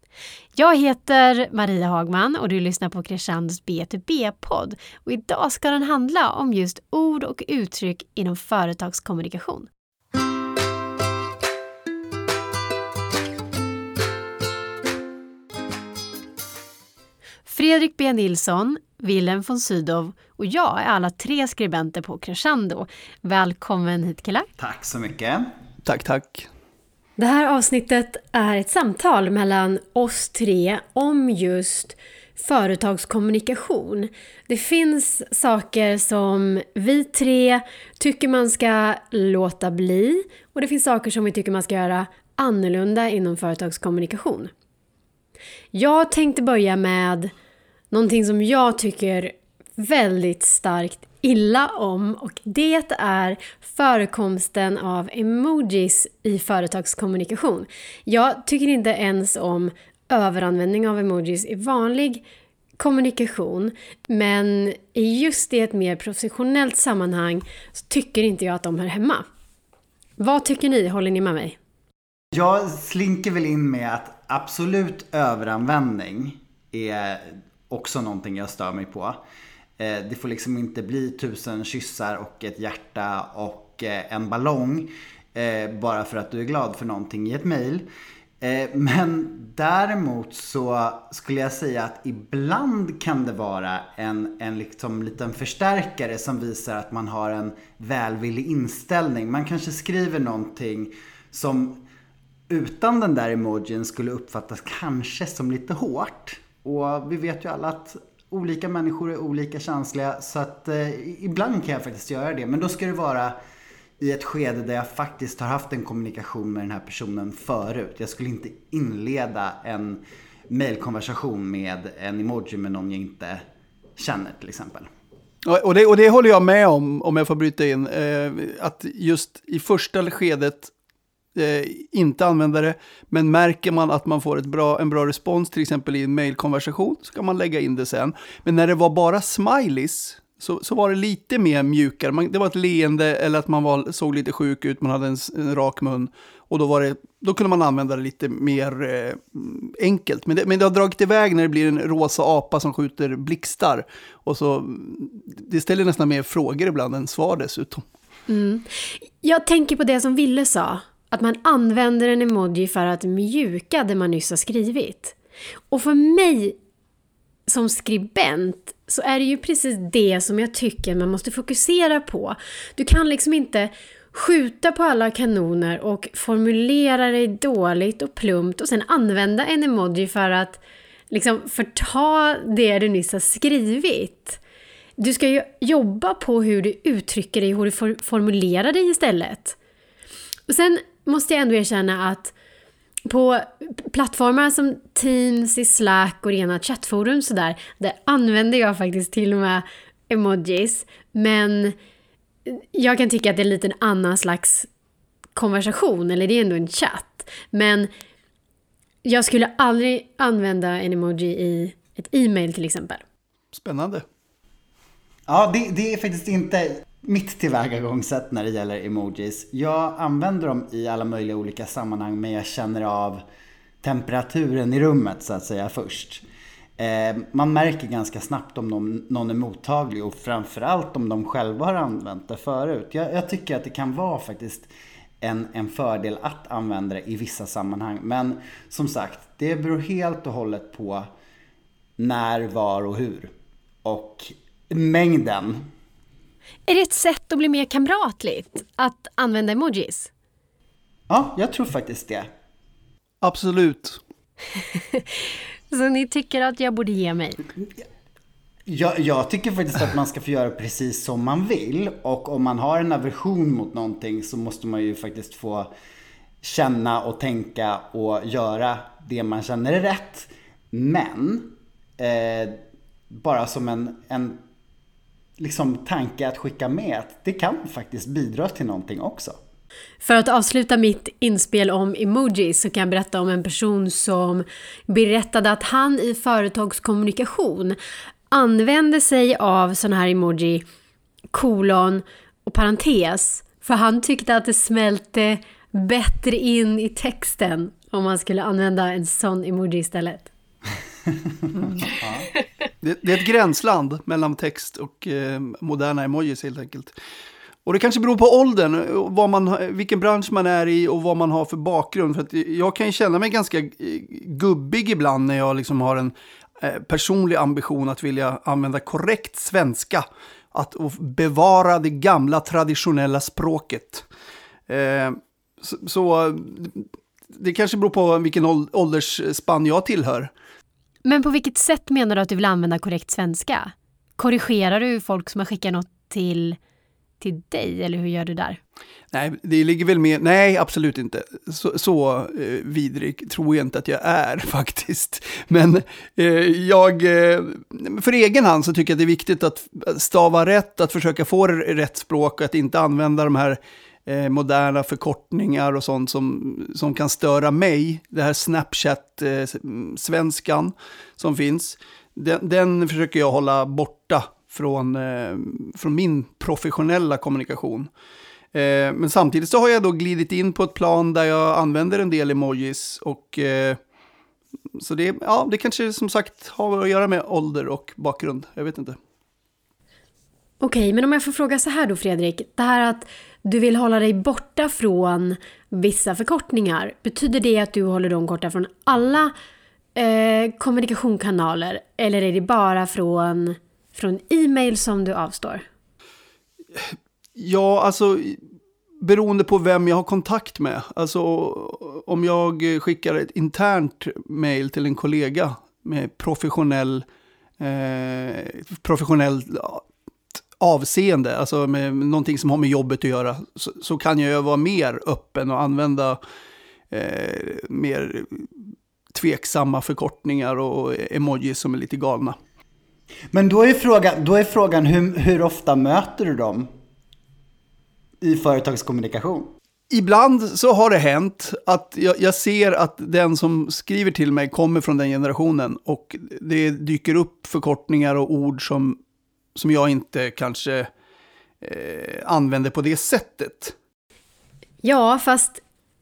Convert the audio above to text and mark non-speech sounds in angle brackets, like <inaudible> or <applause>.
Jag heter Maria Hagman och du lyssnar på Crescendos B2B-podd och idag ska den handla om just ord och uttryck inom företagskommunikation. Fredrik B Nilsson, Willem von Sydow och jag är alla tre skribenter på Crescendo. Välkommen hit killar! Tack så mycket! Tack, tack! Det här avsnittet är ett samtal mellan oss tre om just företagskommunikation. Det finns saker som vi tre tycker man ska låta bli och det finns saker som vi tycker man ska göra annorlunda inom företagskommunikation. Jag tänkte börja med någonting som jag tycker väldigt starkt illa om och det är förekomsten av emojis i företagskommunikation. Jag tycker inte ens om överanvändning av emojis i vanlig kommunikation men just i ett mer professionellt sammanhang så tycker inte jag att de hör hemma. Vad tycker ni? Håller ni med mig? Jag slinker väl in med att absolut överanvändning är också någonting jag stör mig på. Eh, det får liksom inte bli tusen kyssar och ett hjärta och eh, en ballong eh, bara för att du är glad för någonting i ett mail. Men däremot så skulle jag säga att ibland kan det vara en, en liksom liten förstärkare som visar att man har en välvillig inställning. Man kanske skriver någonting som utan den där emojin skulle uppfattas kanske som lite hårt. Och vi vet ju alla att olika människor är olika känsliga så att eh, ibland kan jag faktiskt göra det. Men då ska det vara i ett skede där jag faktiskt har haft en kommunikation med den här personen förut. Jag skulle inte inleda en mailkonversation med en emoji med någon jag inte känner till exempel. Och det, och det håller jag med om, om jag får bryta in. Eh, att just i första skedet eh, inte använda det. Men märker man att man får ett bra, en bra respons, till exempel i en mailkonversation, så kan man lägga in det sen. Men när det var bara smileys, så, så var det lite mer mjukare. Man, det var ett leende eller att man var, såg lite sjuk ut, man hade en, en rak mun. Och då, var det, då kunde man använda det lite mer eh, enkelt. Men det, men det har dragit iväg när det blir en rosa apa som skjuter blixtar. Och så, det ställer nästan mer frågor ibland än svar dessutom. Mm. Jag tänker på det som Ville sa. Att man använder en emoji för att mjuka det man nyss har skrivit. Och för mig som skribent så är det ju precis det som jag tycker man måste fokusera på. Du kan liksom inte skjuta på alla kanoner och formulera dig dåligt och plumpt och sen använda en emoji för att liksom förta det du nyss har skrivit. Du ska ju jobba på hur du uttrycker dig och hur du formulerar dig istället. Och sen måste jag ändå erkänna att på plattformar som Teams, i Slack och rena chattforum sådär, där använder jag faktiskt till och med emojis. Men jag kan tycka att det är lite en annan slags konversation, eller det är ändå en chatt. Men jag skulle aldrig använda en emoji i ett e-mail till exempel. Spännande. Ja, det, det är faktiskt inte mitt tillvägagångssätt när det gäller emojis. Jag använder dem i alla möjliga olika sammanhang men jag känner av temperaturen i rummet så att säga först. Eh, man märker ganska snabbt om någon, någon är mottaglig och framförallt om de själva har använt det förut. Jag, jag tycker att det kan vara faktiskt en, en fördel att använda det i vissa sammanhang. Men som sagt, det beror helt och hållet på när, var och hur. Och mängden är det ett sätt att bli mer kamratligt att använda emojis? Ja, jag tror faktiskt det. Absolut. <laughs> Så ni tycker att jag borde ge mig? Jag, jag, tycker faktiskt att man ska få göra precis som man vill. Och om man har en aversion mot någonting så måste man ju faktiskt få känna och tänka och göra det man känner är rätt. Men, eh, bara som en, en liksom tanke att skicka med att det kan faktiskt bidra till någonting också. För att avsluta mitt inspel om emojis så kan jag berätta om en person som berättade att han i företagskommunikation använde sig av sån här emoji, kolon och parentes. För han tyckte att det smälte bättre in i texten om man skulle använda en sån emoji istället. Mm. <laughs> Ja. Det, det, är ett gränsland mellan text och eh, moderna emojis helt enkelt. Och det kanske beror på åldern, eh, vad man, vilken bransch man är i och vad man har för bakgrund. För att jag kan känna mig ganska eh, gubbig ibland när jag liksom har en eh, personlig ambition att vilja använda korrekt svenska. Att bevara det gamla traditionella språket. Eh, så, så, det kanske beror på vilken åldersspann jag tillhör. Men på vilket sätt menar du att du vill använda korrekt svenska? Korrigerar du folk som har skickat något till, till dig, eller hur gör du där? Nej, det ligger väl med. Nej, absolut inte. Så, så eh, vidrig tror jag inte att jag är <laughs> faktiskt. Men eh, jag, eh, för egen hand så tycker jag att det är viktigt att stava rätt, att försöka få rätt språk, och att inte använda de här eh, moderna förkortningar och sånt som, som kan störa mig. Det här Snapchat-svenskan eh, som finns, den, den, försöker jag hålla borta från, eh, från min professionella kommunikation. Eh, men samtidigt så har jag då glidit in på ett plan där jag använder en del emojis och eh, så det, ja, det kanske som sagt har att göra med ålder och bakgrund. Jag vet inte. Okej, men om jag får fråga så här då Fredrik. Det här att du vill hålla dig borta från vissa förkortningar. Betyder det att du håller dem borta från alla eh, kommunikationskanaler? Eller är det bara från, från e-mail som du avstår? Ja, alltså beroende på vem jag har kontakt med. Alltså om jag skickar ett internt mail till en kollega med professionell, eh, professionell avseende, alltså med någonting som har med jobbet att göra, så, så kan jag vara mer öppen och använda eh, mer tveksamma förkortningar och emojis som är lite galna. Men då är frågan, då är frågan hur, hur ofta möter du dem i företagskommunikation? Ibland så har det hänt att jag, jag, ser att den som skriver till mig kommer från den generationen och det dyker upp förkortningar och ord som som jag inte kanske eh, använder på det sättet. Ja, fast